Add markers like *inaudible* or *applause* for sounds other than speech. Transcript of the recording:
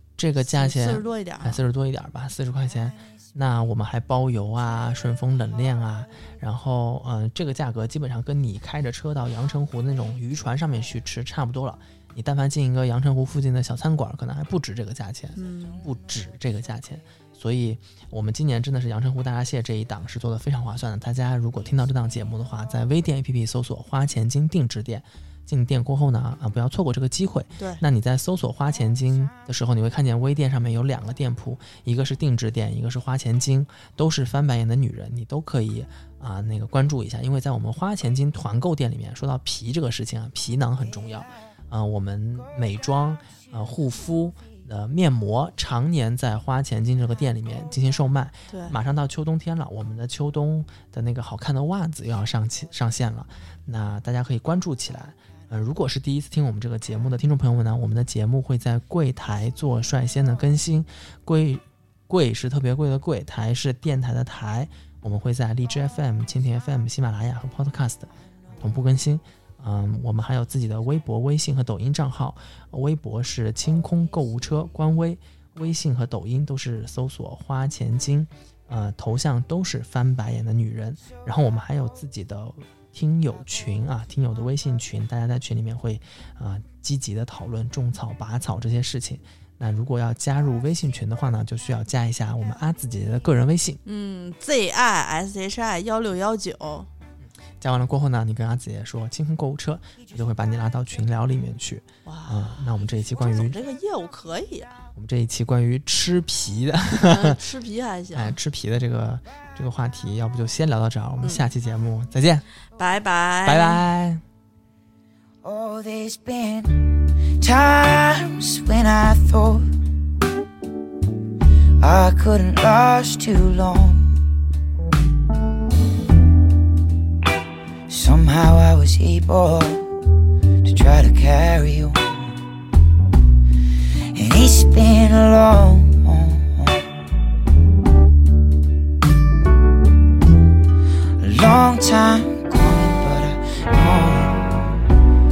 这个价钱四十多一哎点儿啊，还四十多一点儿吧，四十块钱。那我们还包邮啊，顺丰冷链啊，然后嗯、呃这个价格基本上跟你开着车到阳澄湖那种渔船上面去吃差不多了。你但凡进一个阳澄湖附近的小餐馆，可能还不止这个价钱，嗯，不止这个价钱。所以，我们今年真的是阳澄湖大闸蟹这一档是做的非常划算的。大家如果听到这档节目的话，在微店 APP 搜索“花钱精定制店”，进店过后呢，啊，不要错过这个机会。对，那你在搜索“花钱精”的时候，你会看见微店上面有两个店铺，一个是定制店，一个是花钱精，都是翻白眼的女人，你都可以啊、那个关注一下，因为在我们花钱精团购店里面，说到皮这个事情啊，皮囊很重要，啊、我们美妆、呃护肤。呃，面膜常年在花钱精这个店里面进行售卖，对，马上到秋冬天了，我们的秋冬的那个好看的袜子又要上起上线了，那大家可以关注起来。呃，如果是第一次听我们这个节目的听众朋友们呢，我们的节目会在柜台做率先的更新，柜柜是特别贵的柜，台是电台的台，我们会在荔枝 FM、蜻蜓 FM、喜马拉雅和 Podcast 同步更新。嗯，我们还有自己的微博、微信和抖音账号，微博是清空购物车官微，微信和抖音都是搜索“花钱精”，呃，头像都是翻白眼的女人。然后我们还有自己的听友群啊，听友的微信群，大家在群里面会啊、呃积极的讨论种草、拔草这些事情。那如果要加入微信群的话呢，就需要加一下我们阿紫姐姐的个人微信。嗯，Z I S H I 幺六幺九，加完了过后呢，你跟阿紫姐姐说“清空购物车”，我就会把你拉到群聊里面去啊、哇，那我们这一期关总于这个业务可以 *laughs* 啊，嗯我们这一期关于吃皮的，吃皮还行，哎，吃皮的这个这个话题，要不就先聊到这儿，我们嗯下期节目再见，拜拜，拜。拜。 Oh, there's been times when I thought I couldn't last too long. Somehow I was able to try to carry on. And it's been a long, long time